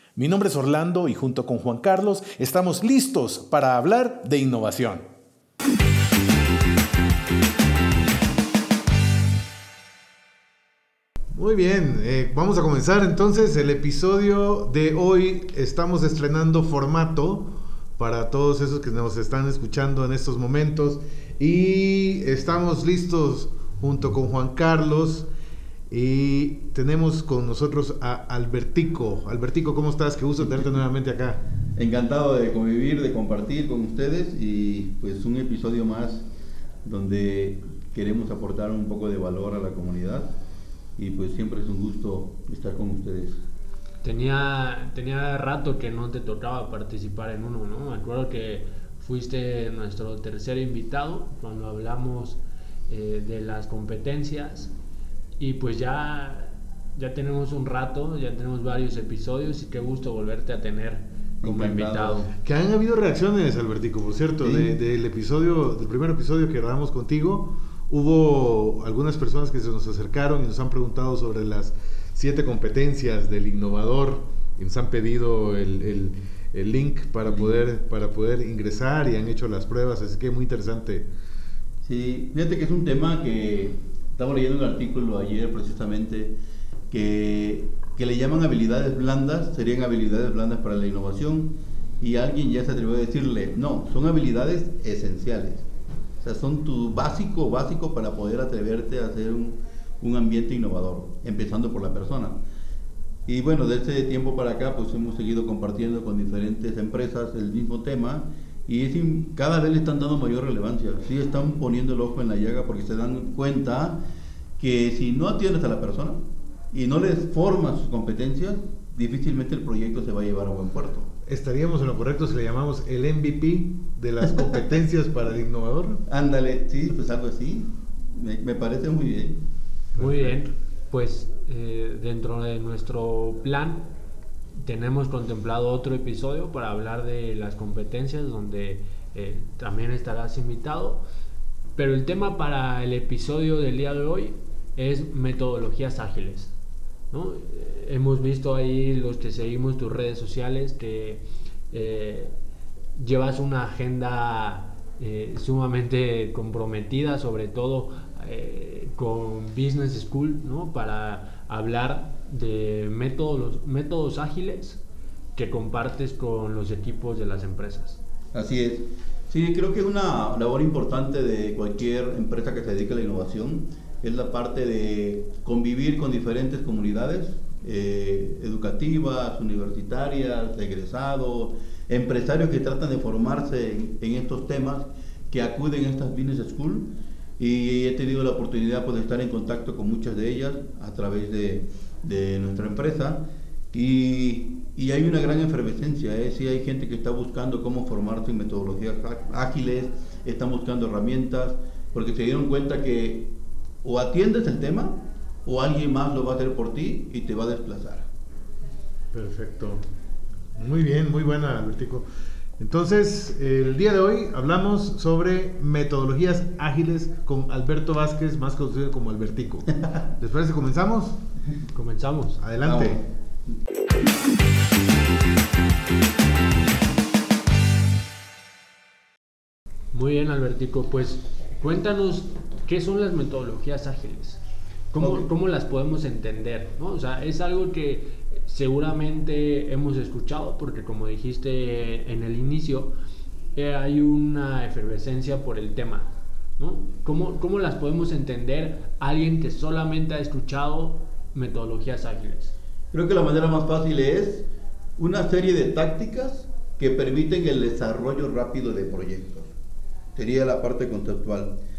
Mi nombre es Orlando y junto con Juan Carlos estamos listos para hablar de innovación. Muy bien, eh, vamos a comenzar entonces el episodio de hoy. Estamos estrenando formato para todos esos que nos están escuchando en estos momentos y estamos listos junto con Juan Carlos y tenemos con nosotros a Albertico. Albertico, ¿cómo estás? Qué gusto tenerte nuevamente acá. Encantado de convivir, de compartir con ustedes y pues un episodio más donde queremos aportar un poco de valor a la comunidad y pues siempre es un gusto estar con ustedes. Tenía, tenía rato que no te tocaba participar en uno, ¿no? Me acuerdo que fuiste nuestro tercer invitado cuando hablamos eh, de las competencias y pues ya, ya tenemos un rato, ya tenemos varios episodios y qué gusto volverte a tener como invitado. Que han habido reacciones, Albertico, por cierto, del episodio, del primer episodio que grabamos contigo Hubo algunas personas que se nos acercaron y nos han preguntado sobre las siete competencias del innovador y nos han pedido el, link para poder, para poder ingresar y han hecho las pruebas, así que muy interesante. Sí, fíjate que es un tema que estaba leyendo un artículo ayer precisamente que, que le llaman habilidades blandas, serían habilidades blandas para la innovación y alguien ya se atrevió a decirle, no, son habilidades esenciales son tu básico, básico para poder atreverte a hacer un, un ambiente innovador, empezando por la persona. Y bueno, desde tiempo para acá, pues hemos seguido compartiendo con diferentes empresas el mismo tema y es, cada vez le están dando mayor relevancia. Sí están poniendo el ojo en la llaga porque se dan cuenta que si no atiendes a la persona y no les formas sus competencias, difícilmente el proyecto se va a llevar a buen puerto estaríamos en lo correcto si le llamamos el MVP de las competencias para el innovador. Ándale, sí, pues algo así. Me, parece muy bien. Muy bien, pues eh, dentro de nuestro plan tenemos contemplado otro episodio para hablar de las competencias donde eh, también estarás invitado. Pero el tema para el episodio del día de hoy es metodologías ágiles. ¿no? hemos visto ahí los que seguimos tus redes sociales que eh, llevas una agenda eh, sumamente comprometida, sobre todo eh, con Business School, ¿no? para hablar de métodos, métodos ágiles que compartes con los equipos de las empresas. Así es. Sí, creo que una labor importante de cualquier empresa que se dedique a la innovación es la parte de convivir con diferentes comunidades, eh, educativas, universitarias, egresados, empresarios que tratan de formarse en, estos temas, que acuden a estas business school y he tenido la oportunidad pues, de estar en contacto con muchas de ellas a través de, nuestra empresa y, hay una gran efervescencia, ¿eh? sí hay gente que está buscando cómo formarse en metodologías ágiles, están buscando herramientas, porque se dieron cuenta que o atiendes el tema o alguien más lo va a hacer por ti y te va a desplazar. Perfecto. Muy bien, muy buena, Albertico. Entonces, el día de hoy hablamos sobre metodologías ágiles con Alberto Vázquez, más conocido como Albertico. ¿Les parece comenzamos? Comenzamos. Adelante. Muy bien, Albertico. Pues cuéntanos qué son las metodologías ágiles. ¿Cómo, las podemos entender? ¿no? O sea, es algo que seguramente hemos escuchado porque como dijiste en el inicio, eh, hay una efervescencia por el tema. ¿no? ¿Cómo, ¿Cómo las podemos entender alguien que solamente ha escuchado metodologías ágiles? Creo que la manera más fácil es una serie de tácticas que permiten el desarrollo rápido de proyectos. Sería la parte conceptual.